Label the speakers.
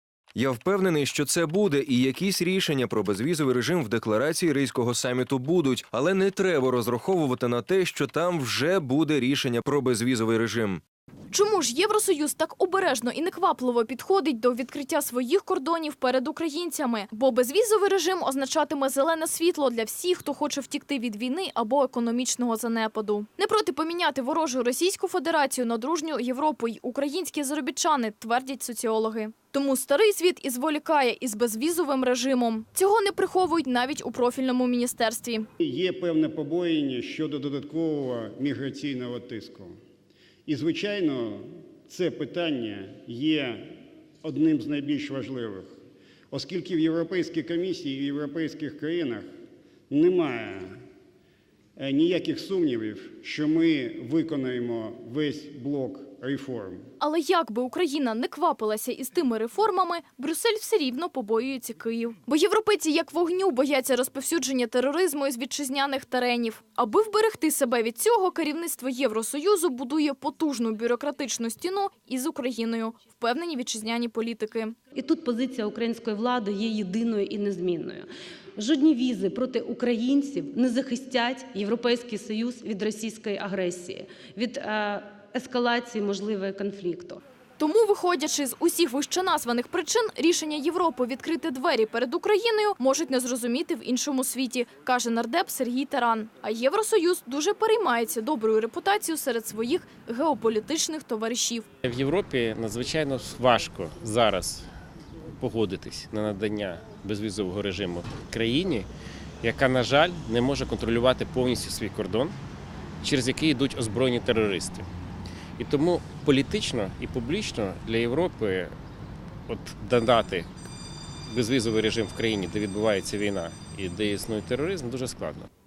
Speaker 1: Я впевнений, що це буде, і якісь рішення про безвізовий режим в декларації ризького саміту будуть, але не треба розраховувати на те, що там вже буде рішення про безвізовий режим.
Speaker 2: Чому ж Євросоюз так обережно і неквапливо підходить до відкриття своїх кордонів перед українцями? Бо безвізовий режим означатиме зелене світло для всіх, хто хоче втікти від війни або економічного занепаду. Не проти поміняти ворожу Російську Федерацію на дружню Європу й українські заробітчани, твердять соціологи. Тому старий світ і зволікає із безвізовим режимом. Цього не приховують навіть у профільному міністерстві.
Speaker 3: Є певне побоєння щодо додаткового міграційного тиску. І, звичайно, це питання є одним з найбільш важливих, оскільки в Європейській комісії і в європейських країнах немає ніяких сумнівів, що ми виконаємо весь блок реформ.
Speaker 2: Але як би Україна не квапилася із тими реформами, Брюссель все рівно побоюється Київ. Бо європейці як вогню бояться розповсюдження тероризму із вітчизняних теренів. Аби вберегти себе від цього, керівництво Євросоюзу будує потужну бюрократичну стіну із Україною, впевнені вітчизняні політики.
Speaker 4: І тут позиція української влади є єдиною і незмінною. Жодні візи проти українців не захистять Європейський Союз від російської агресії, від е, ескалації можливої конфлікту.
Speaker 2: Тому, виходячи з усіх вищеназваних причин, рішення Європи відкрити двері перед Україною можуть не зрозуміти в іншому світі, каже нардеп Сергій Таран. А Євросоюз дуже переймається доброю репутацією серед своїх геополітичних товаришів.
Speaker 5: В Європі надзвичайно важко зараз погодитись на надання безвізового режиму країні, яка, на жаль, не може контролювати повністю свій кордон, через який йдуть озброєні терористи. І тому політично і публічно для Європи от додати безвізовий режим в країні, де відбувається війна і де існує тероризм, дуже складно.